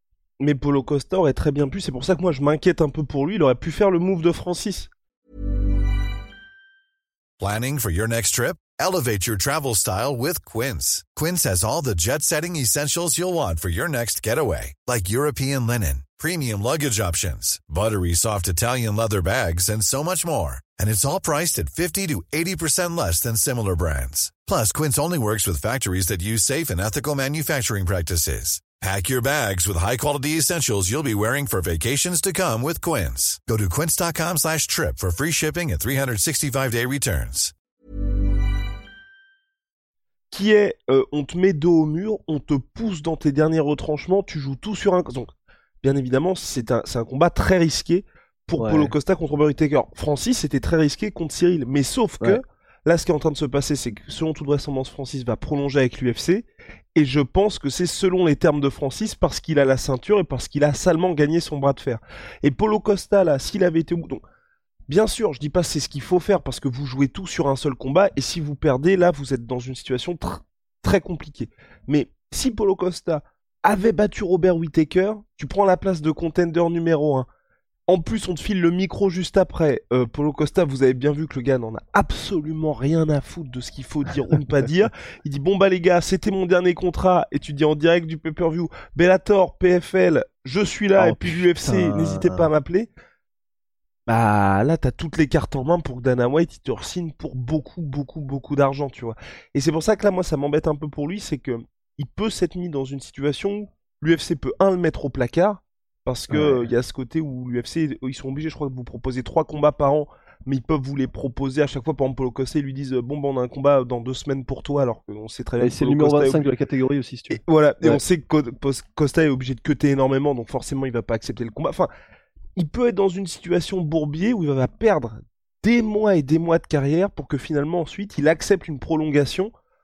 Mais Polo Costa aurait très bien pu. C'est pour ça que moi, je m'inquiète un peu pour lui. Il aurait pu faire le move de Francis. Planning for your next trip? Elevate your travel style with Quince. Quince has all the jet setting essentials you'll want for your next getaway, like European linen, premium luggage options, buttery soft Italian leather bags, and so much more. And it's all priced at 50 to 80% less than similar brands. Plus, Quince only works with factories that use safe and ethical manufacturing practices. Pack your bags with high-quality essentials you'll be wearing for vacations to come with Quince. Go to quince.com slash trip for free shipping and 365-day returns. Qui est euh, on te met dos au mur, on te pousse dans tes derniers retranchements, tu joues tout sur un donc bien évidemment, c'est un combat très risqué pour ouais. Polo Costa contre Barry Taker. Francis, c'était très risqué contre Cyril, mais sauf ouais. que Là, ce qui est en train de se passer, c'est que selon toute vraisemblance, Francis va prolonger avec l'UFC. Et je pense que c'est selon les termes de Francis parce qu'il a la ceinture et parce qu'il a salement gagné son bras de fer. Et Polo Costa, là, s'il avait été... Donc, bien sûr, je dis pas c'est ce qu'il faut faire parce que vous jouez tout sur un seul combat. Et si vous perdez, là, vous êtes dans une situation tr très compliquée. Mais si Polo Costa avait battu Robert Whittaker, tu prends la place de contender numéro 1 en plus, on te file le micro juste après. Euh, Polo Costa, vous avez bien vu que le gars n'en a absolument rien à foutre de ce qu'il faut dire ou ne pas dire. Il dit bon bah les gars, c'était mon dernier contrat et tu dis en direct du pay-per-view, Bellator, PFL, je suis là oh, et puis l'UFC, n'hésitez pas à m'appeler. Bah là, t'as toutes les cartes en main pour que Dana White il te re-signe pour beaucoup, beaucoup, beaucoup d'argent, tu vois. Et c'est pour ça que là, moi, ça m'embête un peu pour lui, c'est que il peut s'être mis dans une situation où l'UFC peut un le mettre au placard parce que il y a ce côté où l'UFC ils sont obligés je crois de vous proposer trois combats par an mais ils peuvent vous les proposer à chaque fois par exemple Polo Costa ils lui disent bon bah on a un combat dans deux semaines pour toi alors qu'on sait très bien c'est le numéro 25 de la catégorie aussi si tu veux. Et voilà ouais. et on sait que Costa est obligé de cutter énormément donc forcément il va pas accepter le combat enfin il peut être dans une situation bourbier où il va perdre des mois et des mois de carrière pour que finalement ensuite il accepte une prolongation